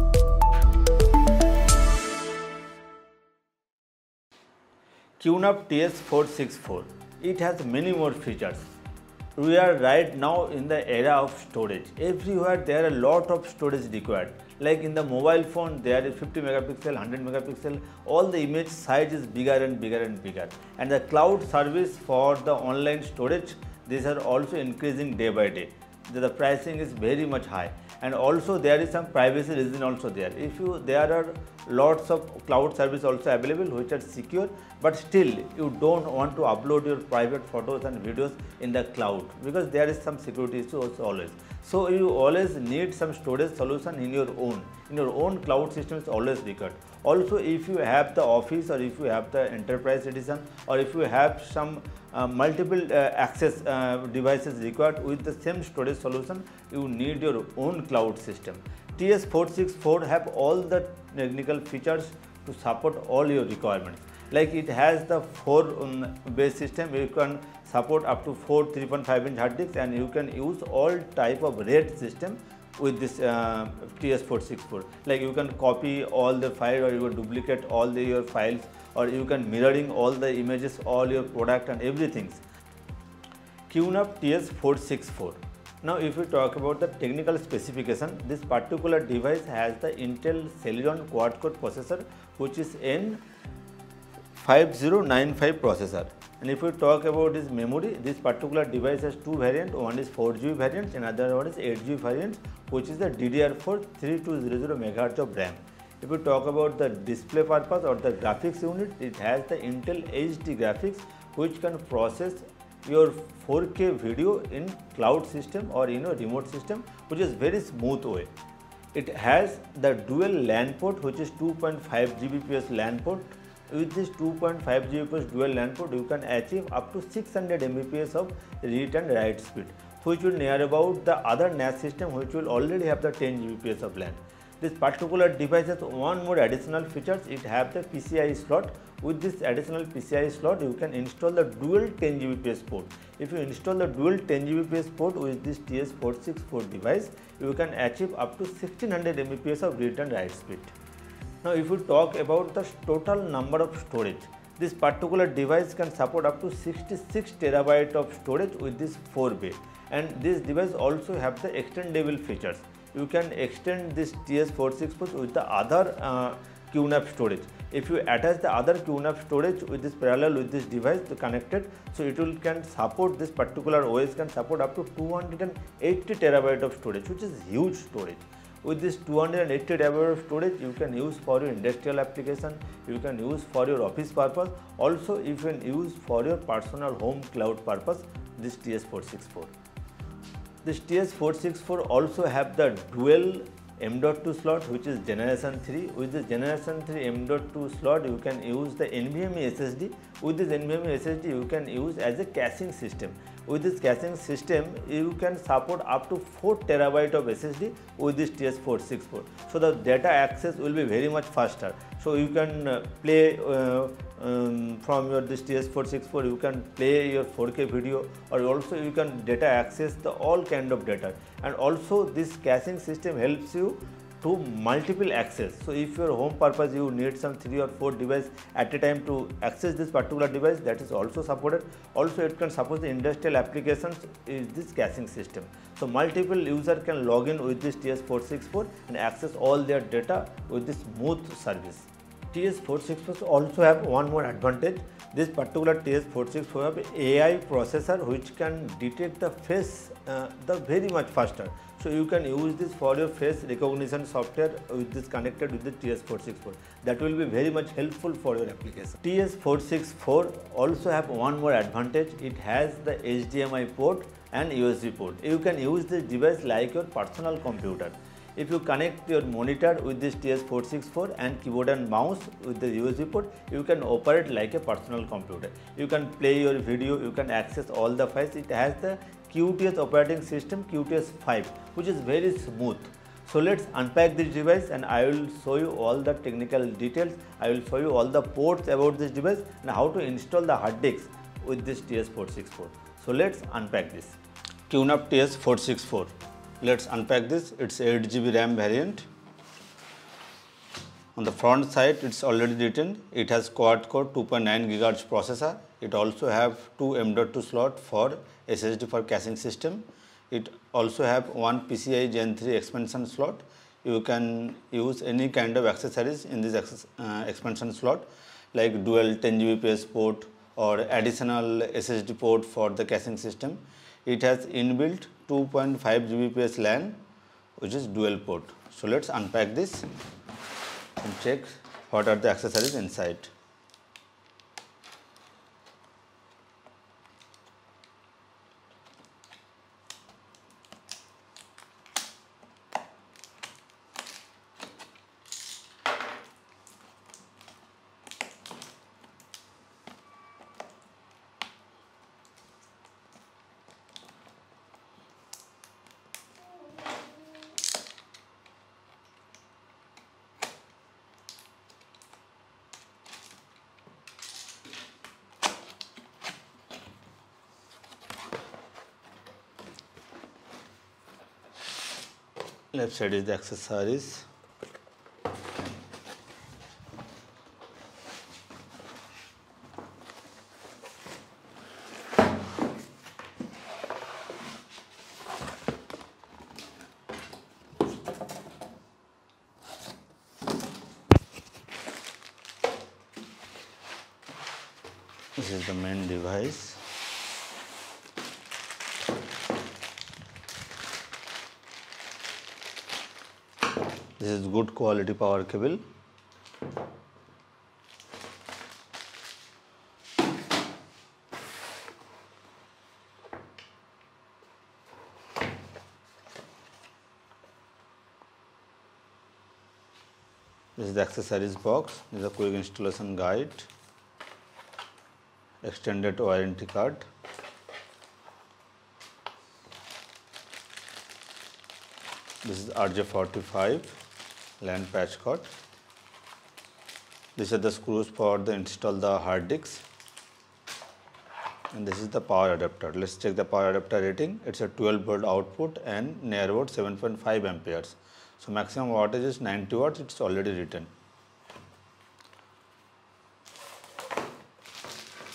QNAP TS464. It has many more features. We are right now in the era of storage. Everywhere there are a lot of storage required. Like in the mobile phone, there is 50 megapixel, 100 megapixel. All the image size is bigger and bigger and bigger. And the cloud service for the online storage, these are also increasing day by day. The pricing is very much high and also there is some privacy reason also there. If you there are lots of cloud service also available which are secure but still you don't want to upload your private photos and videos in the cloud because there is some security issues always. So you always need some storage solution in your own. In your own cloud system is always required. Also if you have the office or if you have the enterprise edition or if you have some multiple uh, access uh, devices required with the same storage solution you need your own cloud system ts464 have all the technical features to support all your requirements like it has the four um, base system you can support up to four 3.5 inch hard disks and you can use all type of RAID system with this uh, TS464. Like you can copy all the file or you can duplicate all the, your files or you can mirroring all the images, all your product and everything. QNAP TS464. Now if we talk about the technical specification, this particular device has the Intel Celeron quad-core processor which is N5095 processor and if we talk about this memory, this particular device has two variants, one is 4GB variant another one is 8GB variant which is the DDR4 3200 MHz of RAM. If we talk about the display purpose or the graphics unit, it has the Intel HD graphics which can process your 4K video in cloud system or in a remote system which is very smooth way. It has the dual LAN port which is 2.5 Gbps LAN port with this 2.5 Gbps dual LAN port, you can achieve up to 600 Mbps of read and write speed, which will near about the other NAS system which will already have the 10 Gbps of LAN. This particular device has one more additional features. It have the PCI slot. With this additional PCI slot, you can install the dual 10 Gbps port. If you install the dual 10 Gbps port with this TS464 device, you can achieve up to 1600 Mbps of read and write speed. Now if you talk about the total number of storage, this particular device can support up to 66 terabyte of storage with this 4 bay and this device also have the extendable features. You can extend this TS464 with the other uh, QNAP storage. If you attach the other QNAP storage with this parallel with this device connected, so it will can support this particular OS can support up to 280 terabyte of storage, which is huge storage. With this 280 terabyte of storage, you can use for your industrial application, you can use for your office purpose, also you can use for your personal home cloud purpose, this TS464. This TS464 also have the dual M.2 slot which is generation 3. With this generation 3 M.2 slot you can use the NVMe SSD. With this NVMe SSD you can use as a caching system. With this caching system you can support up to 4 terabyte of SSD with this TS464. So the data access will be very much faster. So you can uh, play uh, um, from your this TS464 you can play your 4K video or also you can data access the all kind of data and also this caching system helps you to multiple access. So if your home purpose you need some three or four device at a time to access this particular device that is also supported. Also it can support the industrial applications is this caching system. So multiple user can log in with this TS464 and access all their data with this smooth service. TS464 also have one more advantage. This particular TS464 have AI processor which can detect the face uh, the very much faster. So you can use this for your face recognition software with this connected with the TS464. That will be very much helpful for your application. TS464 also have one more advantage. It has the HDMI port and USB port. You can use this device like your personal computer. If you connect your monitor with this TS464 and keyboard and mouse with the USB port, you can operate like a personal computer. You can play your video, you can access all the files. It has the QTS operating system QTS 5 which is very smooth. So let's unpack this device and I will show you all the technical details. I will show you all the ports about this device and how to install the hard disk with this TS464. So let's unpack this. QNAP TS464. Let's unpack this. It's 8 GB RAM variant. On the front side, it's already written. It has quad-core 2.9 GHz processor. It also have two M.2 slot for SSD for caching system. It also have one PCI Gen 3 expansion slot. You can use any kind of accessories in this uh, expansion slot like dual 10 Gbps port or additional SSD port for the caching system. It has inbuilt 2.5 Gbps LAN which is dual port. So let's unpack this and check what are the accessories inside. Left side is the accessories this is the main device this is good quality power cable. This is the accessories box. This is a quick installation guide. Extended warranty card. This is RJ45 LAN patch cord. These are the screws for the install the hard disks and this is the power adapter. Let's check the power adapter rating. It's a 12 volt output and near about 7.5 amperes. So maximum wattage is 90 watts. It's already written.